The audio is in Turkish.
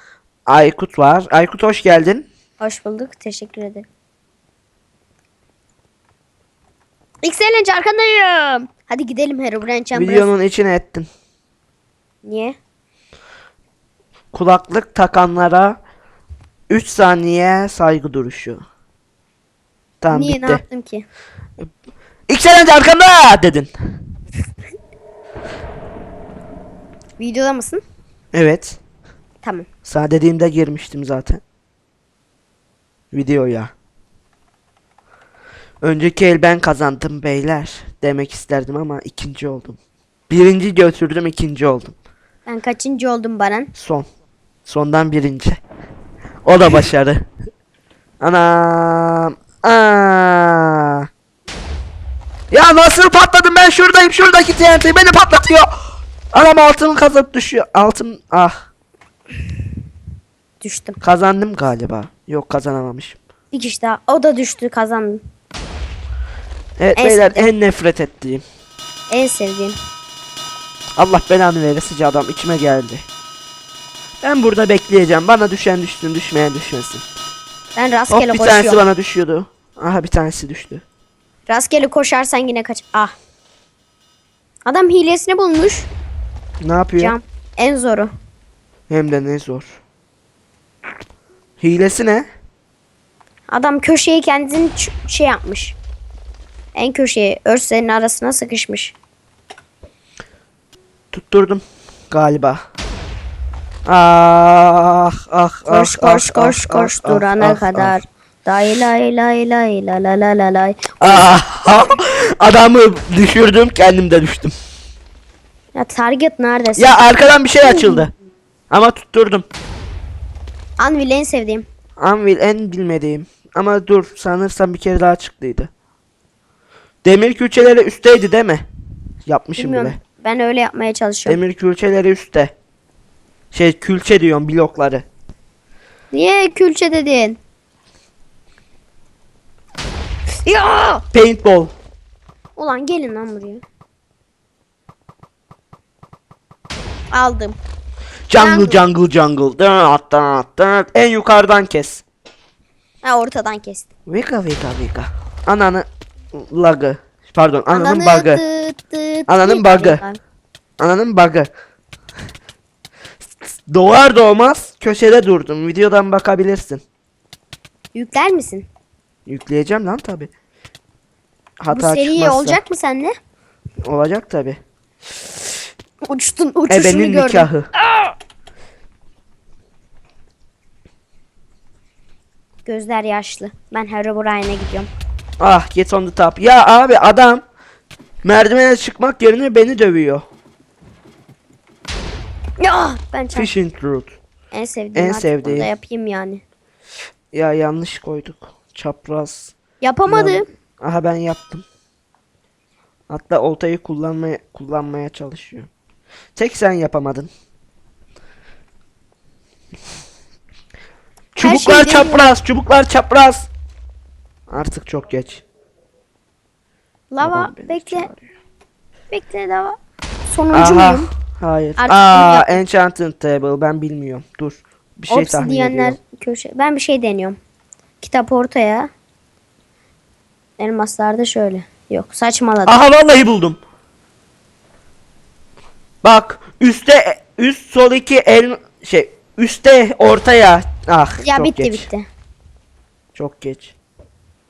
Aykut var. Aykut hoş geldin. Hoş bulduk. Teşekkür ederim. Excellent arkandayım. Hadi gidelim Herobrine Chamber'a. Videonun içine ettin. Niye? Kulaklık takanlara 3 saniye saygı duruşu. Tamam Niye ne bitti. yaptım ki? Excellent arkanda dedin. Videoda mısın? Evet. Tamam. Sana dediğimde girmiştim zaten. Videoya. Önceki el ben kazandım beyler. Demek isterdim ama ikinci oldum. Birinci götürdüm ikinci oldum. Ben kaçıncı oldum Baran? Son. Sondan birinci. O da başarı. Anam. Aa. Ya nasıl patladım ben şuradayım şuradaki TNT beni patlatıyor. Anam altın kazıp düşüyor. Altın ah Düştüm. kazandım galiba. Yok kazanamamışım. Bir kişi daha. O da düştü kazandım. Evet En beyler sevdiğim. en nefret ettiğim. En sevdiğim. Allah belanı veresice adam içime geldi. Ben burada bekleyeceğim. Bana düşen düşsün, düşmeyen düşmesin. Ben rastgele bir tanesi koşuyorum. bana düşüyordu. Aha bir tanesi düştü. Rastgele koşarsan yine kaç. Ah. Adam hilesini bulmuş. Ne yapıyor? Cam. En zoru. Hem de ne zor. Hilesi ne? Adam köşeyi kendini şey yapmış. En köşeye örslerin arasına sıkışmış. Tutturdum galiba. Ah ah ah. Koş koş ah, koş ah, koş ah, durana ah, kadar. Lay lay lay lay la la la la lay. Ah, ah. Adamı düşürdüm kendim de düştüm. Ya target neredesin? Ya arkadan bir şey açıldı. Ama tutturdum. Anvil en sevdiğim. Anvil en bilmediğim. Ama dur sanırsam bir kere daha çıktıydı. Demir külçeleri üstteydi değil mi? Yapmışım Bilmiyorum. bile. Ben öyle yapmaya çalışıyorum. Demir külçeleri üstte. Şey külçe diyorum blokları. Niye külçe dedin? Ya! Paintball. Ulan gelin lan buraya. Aldım. Jungle jungle jungle. Dın, dın, dın. En yukarıdan kes. Ha ortadan kestim. Vika vika vika. Ananı lagı. Pardon ananın Ananı bug'ı. tıt tıt Ananın tıt bug'ı. diyorlar. Ananın bug'ı. Doğar doğmaz köşede durdum. Videodan bakabilirsin. Yükler misin? Yükleyeceğim lan tabi. Bu Hata seri çıkmazsa. olacak mı sende? Olacak tabi. Uçtun uçuşunu Ebenin gördüm. nikahı. Gözler yaşlı. Ben Herobrine'e gidiyorum. Ah get on the top. Ya abi adam merdivene çıkmak yerine beni dövüyor. Ya ben çarptım. Fishing route. En sevdiğim. En artık sevdiğim. Da yapayım yani. Ya yanlış koyduk. Çapraz. Yapamadım. Aha ben yaptım. Hatta oltayı kullanmaya kullanmaya çalışıyor. Tek sen yapamadın. Çubuklar şey çapraz, çubuklar çapraz. Artık çok geç. Lava bekle. çağırıyor. Bekle lava. Sonuncu Aha. muyum? Hayır. Artık Aa, Enchanted Table ben bilmiyorum. Dur. Bir şey tahmin Obsidiyenler ediyorum. köşe. Ben bir şey deniyorum. Kitap ortaya. Elmaslar da şöyle. Yok saçmaladım. Aha vallahi buldum. Bak üstte üst sol iki el şey üstte ortaya. Ah ya çok bitti geç. bitti. Çok geç.